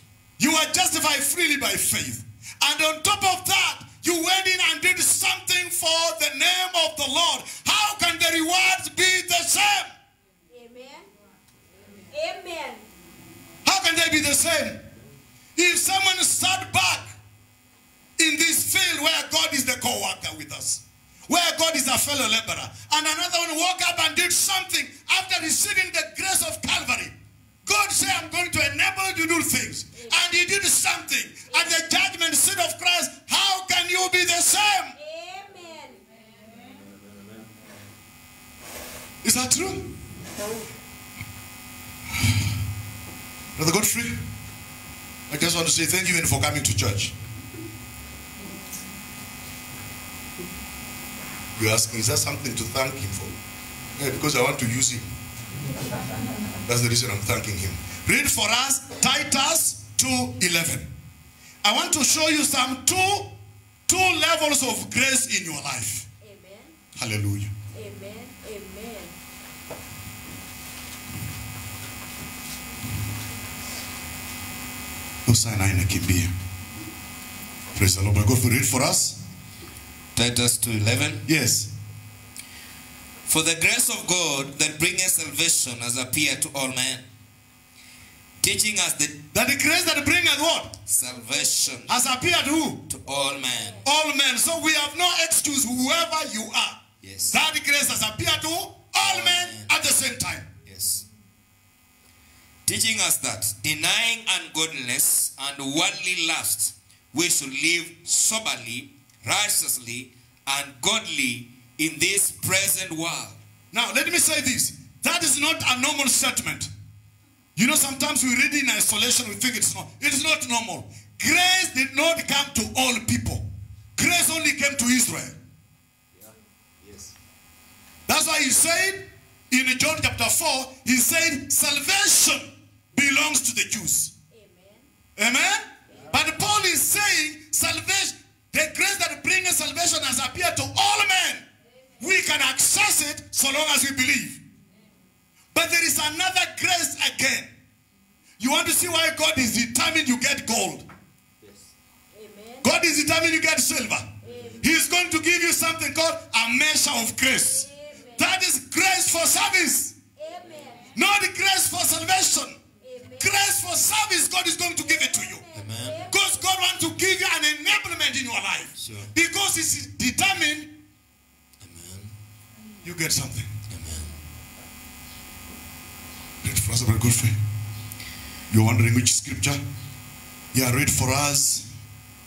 You are justified freely by faith. And on top of that, you went in and did something for the name of the Lord. How can the rewards be the same? Amen. How can they be the same? If someone sat back in this field where God is the co-worker with us, where God is a fellow laborer, and another one woke up and did something after receiving the grace of Calvary. God said, I'm going to enable you to do things. And he did something. At the judgment seat of Christ, how can you be the same? Amen. Is that true? Brother Godfrey, I just want to say thank you even for coming to church. You ask me, is there something to thank him for? Yeah, because I want to use him. That's the reason I'm thanking him. Read for us Titus 2.11. I want to show you some two, two levels of grace in your life. Amen. Hallelujah. Amen. Amen. Hosana inakimbia. Praise the Lord. My God, for read for us. Titus 2.11 Yes. For the grace of God that bringeth salvation has appeared to all men, teaching us the That the grace that bringeth what? salvation Has appeared who? to all men. All men. So we have no excuse, whoever you are. Yes. That grace has appeared to all men at the same time. Yes. Teaching us that denying ungodliness and worldly lust, we should live soberly, righteously, and godly in this present world. Now, let me say this. That is not a normal statement. You know, sometimes we read in isolation, we think it's not. It is not normal. Grace did not come to all people. Grace only came to Israel. Yes. That's why he said in John chapter 4, he said, salvation belongs to the Jews. Amen. Amen? But Paul is saying salvation, the grace that brings salvation has appeared to all men. We can access it so long as we believe. But there is another grace again. You want to see why God is determined you get gold. Yes. Amen. God is determined you get silver. He's going to give you something called a measure of grace. That is grace for service. Amen. Not grace for salvation. Grace for service, God is going to give it to you. Amen. Because God wants to give you an enablement in your life. Sure. Because it's determined, Amen. you get something. Amen. Read for us, Brother Godfrey. You're wondering which scripture? Yeah, read for us.